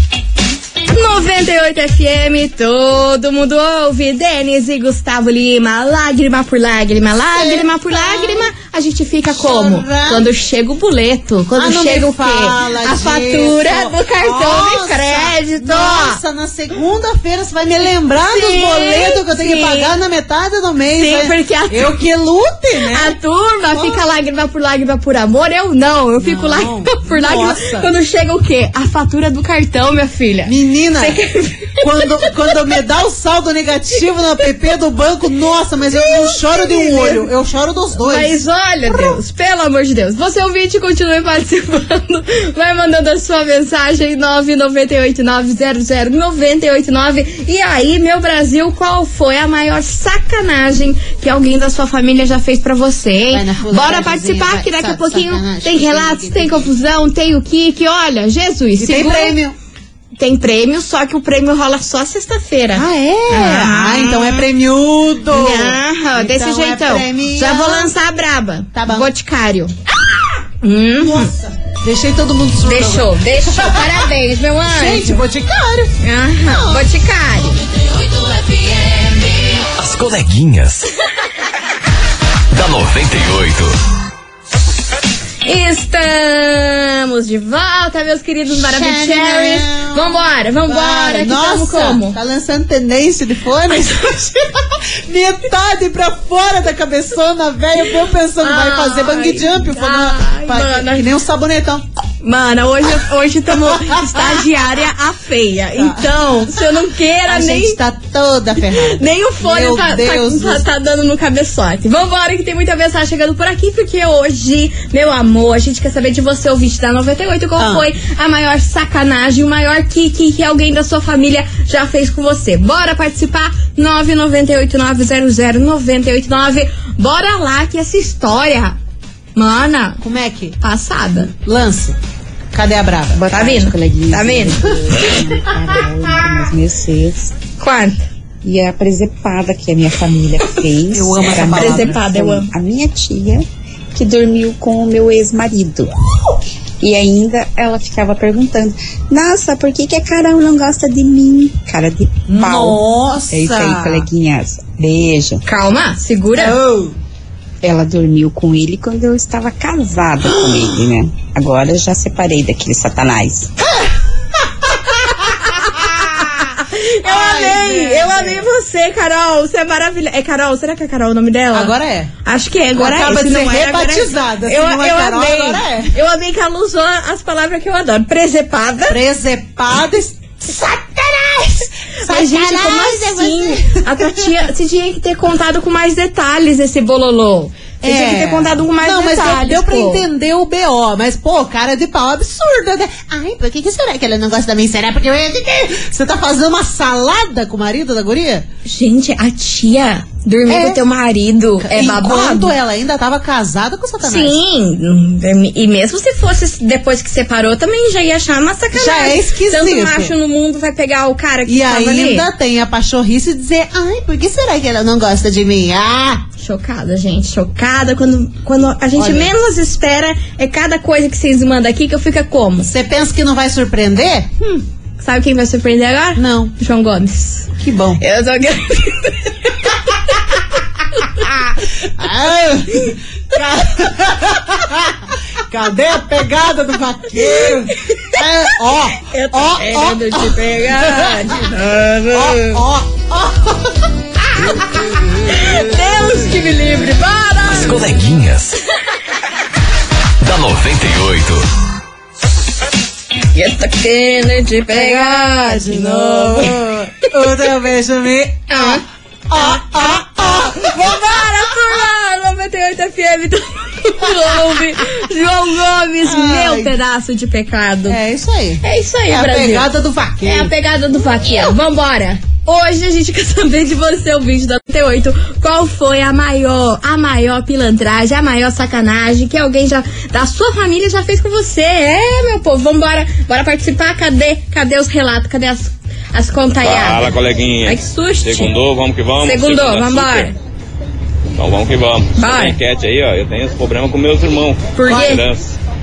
98 FM, todo mundo ouve. Denis e Gustavo Lima, lágrima por lágrima, lágrima por lágrima. A gente fica como? Chorar. Quando chega o boleto, quando Ah, não me chega o quê? fala a disso. fatura do cartão Nossa, de crédito. Nossa, na segunda-feira você vai me lembrar dos Sim, boletos que eu tenho sim. que pagar na metade do mês. Sim, né? porque a- Eu que lute, né? A turma fica lágrima por lágrima por amor, eu não, eu fico Não. lágrima por lágrima Nossa. quando chega o quê? A fatura do cartão, minha filha. Menina, Você quer ver? quando, quando me dá o saldo negativo no app do banco, nossa, mas eu não choro de um olho, eu choro dos dois. Mas olha, Deus, pelo amor de Deus. Você ouvinte, continue participando. Vai mandando a sua mensagem 998900989. E aí, meu Brasil, qual foi a maior sacanagem que alguém da sua família já fez pra você, Vai hein? na fulana, Bora vai, participar vai, que daqui a sabe, pouquinho sacanagem, tem relatos, tem, tem tem, confusão, tem o que olha, Jesus, E tem segura- prêmio. Tem prêmio, só que o prêmio rola só sexta-feira. Ah, é? Ah, então é premiudo. Aham, Ah, desse Então é jeitão. premiado. Já vou lançar a braba. Tá bom. Boticário. Nossa. Deixei todo mundo surdo. Deixou, agora. deixou. Parabéns, meu anjo. Gente, boticário. Aham, boticário. As coleguinhas. da 98. Estamos de volta, meus queridos Maravicherrys. Vambora, vambora. Que tamo Nossa, como? tá lançando tendência de fones. Metade pra fora da cabeçona, velho. Eu pensando, vai fazer bang jump. Foi na- ai, pa- mano. que nem um sabonetão. Mana, hoje hoje estamos estagiária a feia. Então, se eu não queira Tá. A nem gente tá toda ferrada. nem o fone Meu tá, tá- Deus do tá- tá dando no cabeçote. Vambora, que tem muita mensagem chegando por aqui, porque hoje, meu amor, a gente quer saber de você, ouvinte da 98, qual Ah. foi a maior sacanagem, o maior kick que alguém da sua família já fez com você. Bora participar? 998900989. Bora lá que essa história, mana, Como é que? passada. Lance. Cadê a brava? tá vindo? Tá vindo? os meus seus Quanto? e é a presepada que a minha família fez. Eu amo essa pra mim palavra. Presepada, eu foi amo. A minha tia que dormiu com o meu ex-marido. E ainda ela ficava perguntando: Nossa, por que, que a Carol não gosta de mim? Cara de pau. Nossa. É isso aí, coleguinhas. Beijo. Calma, segura. Oh. Ela dormiu com ele quando eu estava casada com ele, né? Agora eu já separei daquele satanás. Eu amei, Então eu amei É você, Carol. Você é maravilhosa. É Carol, será que é Carol o nome dela? Agora é. Acho que é, agora Acaba é. de se ser não é, agora é. rebatizada. Se Eu, não é eu Carol, amei. agora é. Eu amei que ela usou as palavras que eu adoro. Presepada. Presepada. Satanás! é Mas, gente, como assim? A tua tia, você tinha que ter contado com mais detalhes esse bololô. Você tinha que ter contado com mais É. Não, mas detalhes. deu- deu pra pô. entender o BO. Mas, pô, cara de pau absurda, né? Ai, por que, que será que ela não gosta da mim? Será porque eu... Você tá fazendo uma salada com o marido da guria? Gente, a tia dormir É. com teu marido é babado. Enquanto ela ainda tava casada com o Satanás. Sim, e mesmo se fosse depois que separou, também já ia achar uma sacanagem. Já é esquisito. Tanto macho no mundo vai pegar o cara que E tava ainda ali. tem a pachorrice de dizer, ai, por que será que ela não gosta de mim? Ah! Chocada, gente, chocada. Quando, quando a gente Olha. menos espera, é cada coisa que vocês mandam aqui que eu fico como? Você pensa que não vai surpreender? Sabe quem vai surpreender agora? Não. João Gomes. Que bom. Eu tô... Ai, ca- Cadê a pegada do vaqueiro? É, ó, Eu tô ó, ó, querendo te pegar de ó, ó, Deus que me livre, para! As coleguinhas. da 98. E eu tô querendo te pegar de novo. ó. O teu beijo me. Ah. Ó, ó, ó. Vambora, turma! 98 FM, todo mundo ouve. João Gomes, Ai. meu pedaço de pecado. É, É isso aí. isso aí, É a Brasil. pegada do É a vaqueiro. pegada do vaqueiro. Vambora! Hoje a gente quer saber de você, o vídeo da 98, qual foi a maior, a maior pilantragem, a maior sacanagem que alguém já, da sua família já fez com você. É, meu povo, vambora, bora participar. Cadê, cadê os relatos, cadê as, as contaiadas? Fala, coleguinha. Ai, que susto. Segundou, vamos que vamos. Segundou, Segunda vambora. super. Então vamos que vamos. Bora. Essa enquete aí, ó, eu tenho esse problema com meus irmãos. Por quê? Herança.